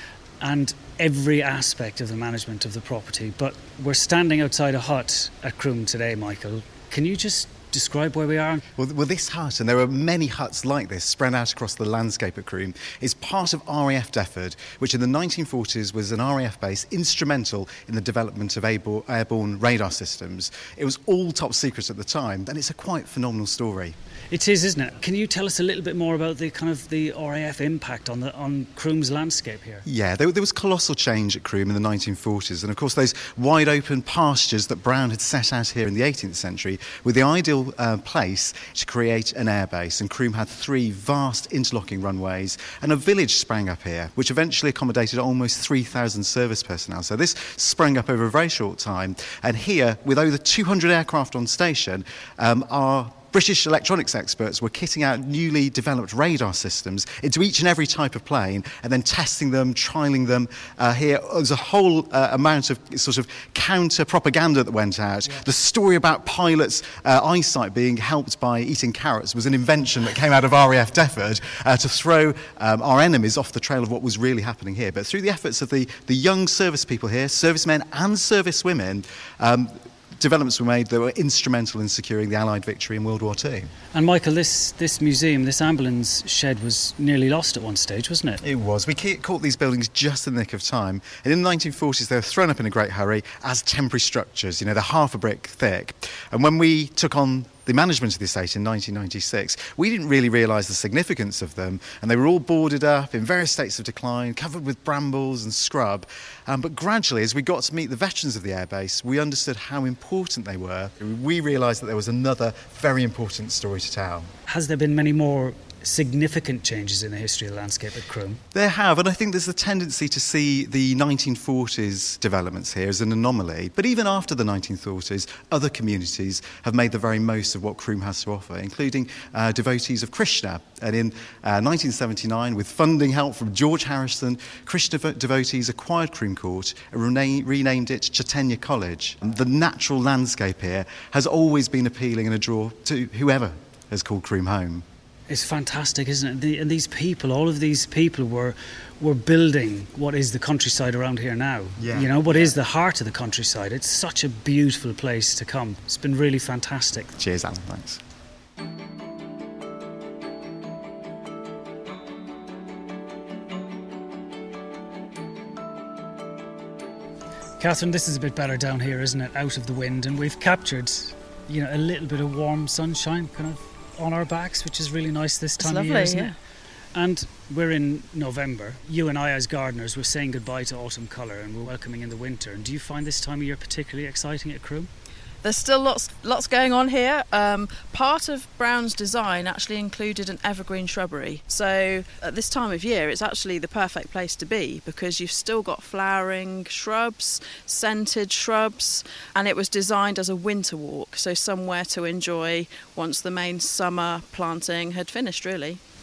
and every aspect of the management of the property. But we're standing outside a hut at Croome today, Michael. Can you just describe where we are? Well, well, this hut, and there are many huts like this spread out across the landscape at Croome, is part of RAF Defford, which in the 1940s was an RAF base instrumental in the development of airborne, airborne radar systems. It was all top secret at the time, and it's a quite phenomenal story. It is, isn't it? Can you tell us a little bit more about the kind of the RAF impact on the on Croome's landscape here? Yeah, there, there was colossal change at Croome in the 1940s, and of course, those wide open pastures that Brown had set out here in the 18th century were the ideal uh, place to create an airbase. And Croome had three vast interlocking runways, and a village sprang up here, which eventually accommodated almost 3,000 service personnel. So this sprang up over a very short time, and here, with over 200 aircraft on station, um, our British electronics experts were kitting out newly developed radar systems into each and every type of plane and then testing them, trialing them. Uh, here, there's a whole uh, amount of sort of counter propaganda that went out. The story about pilots' uh, eyesight being helped by eating carrots was an invention that came out of RAF Defford uh, to throw um, our enemies off the trail of what was really happening here. But through the efforts of the, the young service people here, servicemen and servicewomen, um, developments were made that were instrumental in securing the Allied victory in World War II. And Michael, this this museum, this ambulance shed was nearly lost at one stage, wasn't it? It was. We caught these buildings just in the nick of time. And in the 1940s, they were thrown up in a great hurry as temporary structures. You know, they're half a brick thick. And when we took on the management of the estate in 1996, we didn't really realise the significance of them. And they were all boarded up in various states of decline, covered with brambles and scrub. Um, but gradually, as we got to meet the veterans of the airbase, we understood how important they were. We realised that there was another very important story to tell. Has there been many more significant changes in the history of the landscape at Croome? There have, and I think there's a tendency to see the 1940s developments here as an anomaly. But even after the 1940s, other communities have made the very most of what Croome has to offer, including uh, devotees of Krishna. And in uh, 1979, with funding help from George Harrison, Krishna devotees acquired Croome Court and rena- renamed it Chaitanya College. And the natural landscape here has always been appealing and a draw to whoever has called Croome home. It's fantastic, isn't it? The, and these people, all of these people were were building what is the countryside around here now. Yeah. You know, what is the heart of the countryside. It's such a beautiful place to come. It's been really fantastic. Cheers, Alan. Thanks. Catherine, this is a bit better down here, isn't it? Out of the wind, and we've captured, you know, a little bit of warm sunshine kind of on our backs, which is really nice this time lovely, of year, isn't yeah. it? And we're in November. You and I, as gardeners, we're saying goodbye to autumn colour and we're welcoming in the winter. And do you find this time of year particularly exciting at Croome? There's still lots lots going on here. Um, part of Brown's design actually included an evergreen shrubbery. So at this time of year, it's actually the perfect place to be because you've still got flowering shrubs, scented shrubs, and it was designed as a winter walk. So somewhere to enjoy once the main summer planting had finished, really.